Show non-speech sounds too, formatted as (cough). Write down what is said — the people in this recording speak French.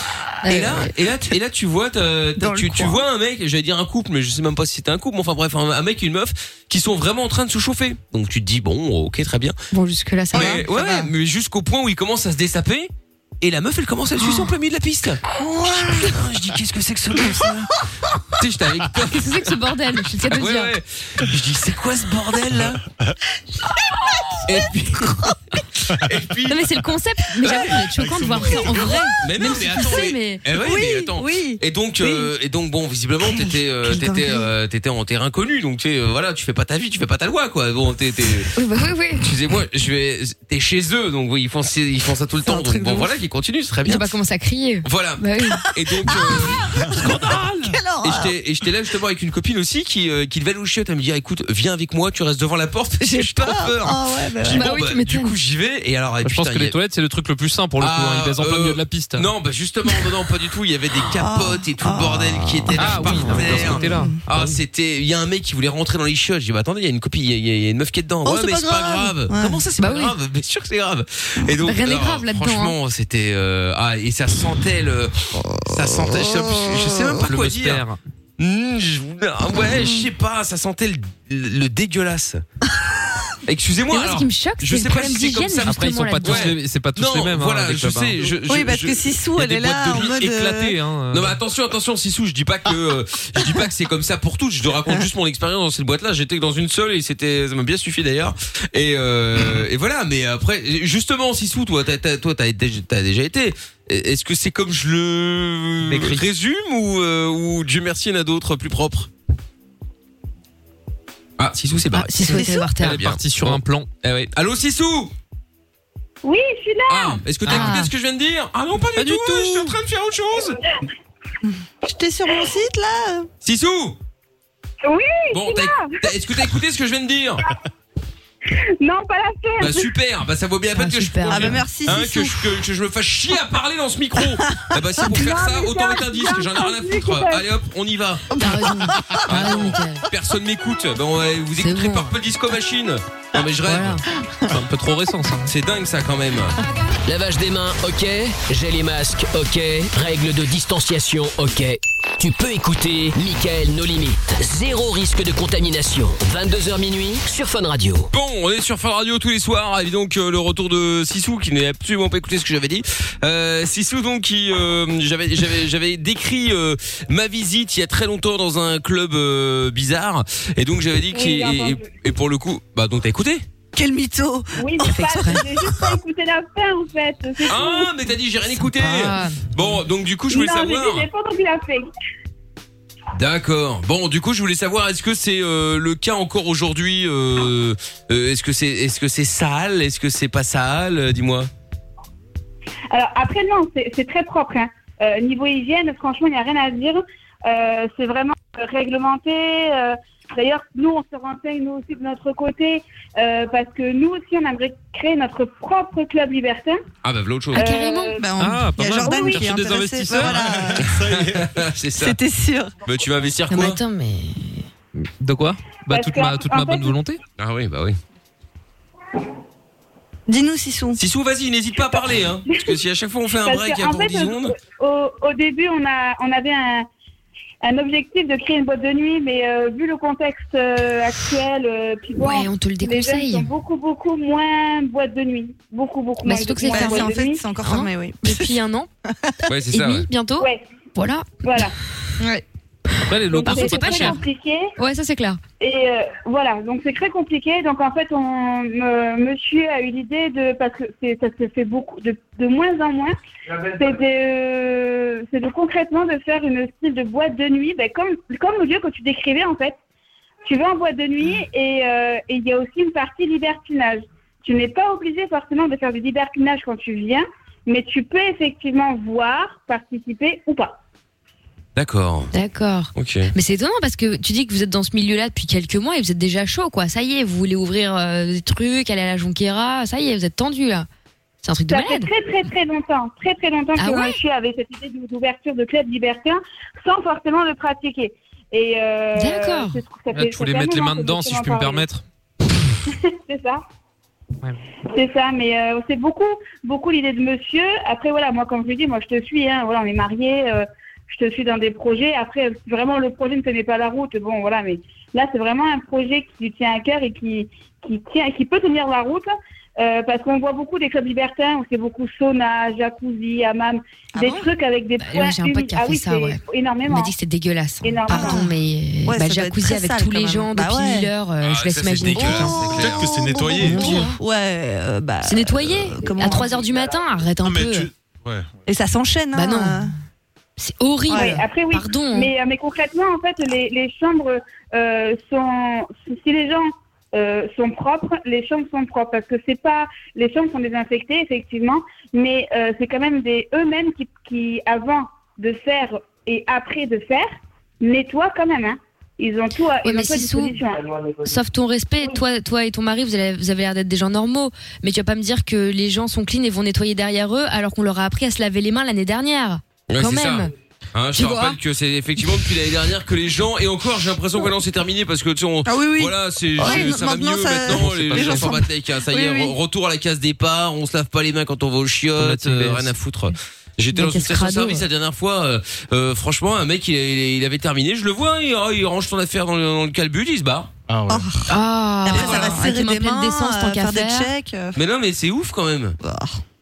Et là, et là, et là, tu vois, t'as- t'as- Dans le tu, tu coin. vois un mec, j'allais dire un couple, mais je sais même pas si c'était un couple, mais enfin bref, un, un mec et une meuf qui sont vraiment en train de se chauffer. Donc tu te dis bon, ok, très bien. Bon, jusque-là, Ah, ça mais va, ouais, ça va. mais jusqu'au point où ils commencent à se dessaper. Et la meuf, elle commence à le sucer en plein milieu de la piste. Oh. Putain, je dis qu'est-ce que c'est que ce truc ça Tu sais, j'étais avec toi. va. Qu'est-ce que c'est que ce bordel Je sais te Ouais, dire. ouais. Je dis c'est quoi ce bordel là Et puis, et puis Non, mais c'est le concept. Mais j'avoue, c'est choquant de voir ça en vrai. mais non, mais tu attends, sais, mais, mais. eh ouais, mais attends. oui. Et donc, euh, et donc bon, visiblement, t'étais, euh, quelle t'étais, dinguerie. euh, t'étais en terrain connu, donc tu sais, euh, voilà, tu fais pas ta vie, tu fais pas ta loi, quoi. Bon, t'es, t'es- Oui, bah, oui, oui. excusez-moi, je vais, t'es chez eux, donc oui, ils font, ça- ils font ça tout le C'est un temps. Donc, truc de bon, ouf. voilà, qui continue, c'est très Je bien. sais pas comment ça crier. Voilà. Bah oui. Et donc, (laughs) euh, Quelle et horreur. j'étais, et j'étais là justement avec une copine aussi qui, euh, qui devait aller au chiottes. Elle me dit, ah, écoute, viens avec moi, tu restes devant la porte. (laughs) J'ai pas peur. Ah ouais, bah Je ouais. dis, Bah bon, oui, tu du m'étonnes. coup, j'y vais. Et alors, et Bah, Je pense putain, que il y les a- toiles, c'est le truc le plus sain pour le coup. hein. Ils baissent en plein Ah, milieu euh, de la piste. Non, bah justement, non, (laughs) non, pas du tout. Il y avait des capotes et tout le bordel qui était Ah oui, non, mais dans ce par terre. côté-là. Ah, c'était. Il y a un mec qui voulait rentrer dans les chiottes. J'ai dit, bah attendez, il y a une copie, il y, a- il y a- il y a une meuf qui est dedans. Oh, ouais, c'est mais pas c'est pas grave. grave. Ouais. Comment ça, c'est Bah pas oui. grave Bien sûr que c'est grave. Et donc, Rien n'est alors, grave hein. là-dedans, Franchement, c'était. euh, ah, et ça sentait le. Ça sentait. Je sais, je sais même pas Le quoi dire. mystère. Mmh, je- ah, ouais, je sais pas. Ça sentait le, le dégueulasse. Mais Excusez-moi. moi, ce alors. qui me choque, je c'est le sais pas problème si c'est d'hygiène, comme ça. justement. Après, ils sont pas tous là-dedans. Ouais. les, c'est pas tous non, les mêmes. hein, voilà, les je clubs, hein. sais. Je, je- Oui, parce je- que Sissou, Il y a elle des est là boîtes en de mode. euh, nuit éclatées. hein. Non mais attention, attention, Sissou, je dis pas que euh, je dis pas que c'est comme ça pour toutes. Je te raconte juste mon expérience dans cette boîte-là. J'étais que dans une seule et c'était ça m'a bien suffi d'ailleurs. Et, euh, et voilà. Mais après, justement, Sissou, toi, t'as, t'as- toi, t'as, été- t'as déjà été. Est-ce que c'est comme je le Décris. résume ou, euh, ou Dieu merci, il y en a d'autres plus propres Ah, Sissou, c'est Ah, barré. si souhaité voir Elle terre. est partie sur un plan. Eh ouais. Allô, Sissou Oui, je suis là. Ah, est-ce que t'as Ah. écouté ce que je viens de dire Ah non, pas du Pas du tout. tout. Je suis en train de faire autre chose. J'étais sur mon site là. Sissou Oui, Bon, t'as- t'as- est-ce que t'as écouté ce que je viens de dire Non, pas la Bah peine. super, bah ça vaut bien la peine Ah, que je, super. Ah bah que, merci, hein, que Sissou. je, que- que je me fasse chier à parler dans ce micro. ah bah si pour faire Non, ça, mais autant ça, mettre un disque, j'en ai rien à ça, foutre. ça. Allez hop, on y va. Ah, T'as (laughs) raison. T'as raison, Mickaël. Personne m'écoute. Bah, on va- vous C'est écouterez bon. Purple Disco Machine. Non mais je rêve. Voilà. C'est un peu trop récent, ça. C'est dingue ça quand même. Lavage des mains, ok. Gel et masque, ok. Règles de distanciation, ok. Tu peux écouter Michael No Limites. Zéro risque de contamination. 22h minuit sur Fun Radio. Bon, on est sur Fun Radio tous les soirs. Et donc euh, le retour de Sissou qui n'est absolument pas écouté ce que j'avais dit. Euh, Sissou donc qui euh, j'avais j'avais j'avais décrit euh, ma visite il y a très longtemps dans un club euh, bizarre et donc j'avais dit que Oui, j'ai et, et- entendu. et pour le coup bah donc t'as écouté Quel mytho. Oui, mais pas, j'ai juste pas écouté la fin en fait. C'est tout. Ah mais t'as dit j'ai rien écouté. Ah. Bon donc du coup je voulais non, j'ai savoir. dit, j'ai pas entendu la fin. D'accord. Bon du coup je voulais savoir est-ce que c'est euh, le cas encore aujourd'hui euh, euh, Est-ce que c'est est-ce que c'est sale Est-ce que c'est pas sale Euh, Dis-moi. Alors après, non, c'est c'est très propre. hein. Euh, niveau hygiène, franchement, il n'y a rien à dire. Euh, c'est vraiment euh, réglementé. euh, D'ailleurs, nous, on se renseigne, nous aussi, de notre côté, euh, parce que nous aussi, on aimerait créer notre propre club libertin. Ah bah voilà autre chose. Ah, carrément. Euh, Bah, on- Ah, Il pas y a mal. Jordan Oui, qui est chercher des intéressé. investisseurs. Bah, voilà. c'est (laughs) ça. C'était sûr. Bah tu vas investir Non, mais quoi attends, mais. De quoi Bah, Parce toute que, ma, toute en ma fait, bonne volonté. Ah oui, bah oui. Dis-nous, Sissou. Sissou, vas-y, n'hésite pas à parler, hein. Parce que si à chaque fois on fait un Parce break que, hein, en pour fait, 10 secondes. Au, au début, on, a, on avait un, un objectif de créer une boîte de nuit, mais euh, vu le contexte euh, actuel, euh, puis bon, Ouais, on te le les jeunes sont déconseille. beaucoup, beaucoup moins boîte de nuit. Beaucoup, beaucoup Bah, moins. surtout que moins c'est fermé, boîte en de fait, nuit. c'est encore Hein fermé, oui. Depuis un an Ouais, c'est et ça. demi, bientôt. Ouais, Voilà. Hein voilà. Ouais. Après, les Donc, locaux c'est sont pas très cher. compliqué. Ouais, ça c'est clair. Et euh, voilà, donc c'est très compliqué. Donc en fait, on, me- monsieur a eu l'idée de, parce que c'est- ça se fait beaucoup, de, de moins en moins, c'est de, c'est de concrètement de faire une style de boîte de nuit, ben, comme, comme le lieu que tu décrivais en fait. Tu vas en boîte de nuit et euh, et il y a aussi une partie libertinage. Tu n'es pas obligé forcément de faire du libertinage quand tu viens, mais tu peux effectivement voir, participer ou pas. D'accord. D'accord. Ok. Mais c'est étonnant parce que tu dis que vous êtes dans ce milieu-là depuis quelques mois et vous êtes déjà chaud, quoi. Ça y est, vous voulez ouvrir euh, des trucs, aller à la Jonquera, ça y est, vous êtes tendu là. C'est un truc de Ça fait malade. très très très longtemps, très très longtemps Ah que moi ouais je suis avec cette idée d'ou- d'ouverture de club libertin sans forcément le pratiquer. Et euh, D'accord. je trouve que ça Là, fait- tu ça voulais fait un mettre les moment mains que dedans, si je puis me parler. permettre. (laughs) C'est ça. Ouais. C'est ça, mais euh, c'est beaucoup, beaucoup l'idée de monsieur. Après, voilà, moi, comme je l'ai dit, moi, je te suis, hein, voilà, on est mariés, euh, je te suis dans des projets. Après, si vraiment, le projet ne tenait pas la route. Bon, voilà, mais là, c'est vraiment un projet qui lui tient à cœur et qui, qui, tient, qui peut tenir la route. euh, parce qu'on voit beaucoup des clubs libertins où c'est beaucoup sauna, jacuzzi, hammam, Ah des bon trucs avec des Bah, points j'ai un pote humides. qui a Ah fait oui, ça, c'est ouais. On énormément. m'a dit que c'était dégueulasse. hein. Énormément. Pardon, mais euh, Ouais, bah, ça doit être jacuzzi très avec sale, tous quand les même. gens Bah depuis ouais. Miller, euh, Ah, je laisse Ah, ça, c'est imaginer. dégueulasse, Putain. c'est clair. Peut-être que c'est nettoyé. Mon Dieu. Ouais, euh, bah. C'est nettoyé euh, comment- à 3h du matin, arrête un Non, mais peu. tu- Ouais. Et ça s'enchaîne, hein. Bah non. C'est horrible. Ouais. Oui, après, oui, Pardon. hein. Mais, euh, mais concrètement, en fait, les, les chambres euh, sont. Si si les gens euh, sont propres, les chambres sont propres. Parce que c'est pas. Les chambres sont désinfectées, effectivement, mais euh, c'est quand même des eux-mêmes qui, qui, avant de faire et après de faire, nettoient quand même. Hein. Ils ont tout à, ils mais ont tout à c'est sous- disposition. hein. Sauf ton respect, toi, toi et ton mari, vous avez, vous avez l'air d'être des gens normaux. Mais tu vas pas me dire que les gens sont clean et vont nettoyer derrière eux alors qu'on leur a appris à se laver les mains l'année dernière. Ouais, Quand c'est ça. même. Hein, je Tu te vois rappelle que c'est effectivement depuis l'année dernière que les gens et encore j'ai l'impression que maintenant c'est terminé parce que tu sais on- Ah oui, oui. Voilà, c'est Ouais, j'ai- non, ça va maintenant, mieux ça- maintenant. Les, les les gens gens s'en sont- battent les couilles, hein, Ça y est, Oui, oui. re- retour à la case départ. On se lave pas les mains quand on va aux chiottes. Comme la euh, TBS. rien à foutre. (laughs) J'étais La dans une caisse station crado, service ouais. la dernière fois. euh, euh, franchement, un mec, il, il- il avait terminé. Je le vois, il, oh, il range son affaire dans le, dans le calbut, il se barre. Ah ouais. Oh. Ah, Et Après, ça voilà. va se serrer des mains, d'essence tant euh, qu'à faire des faire. checks. euh, Mais non, mais c'est ouf quand même. bah.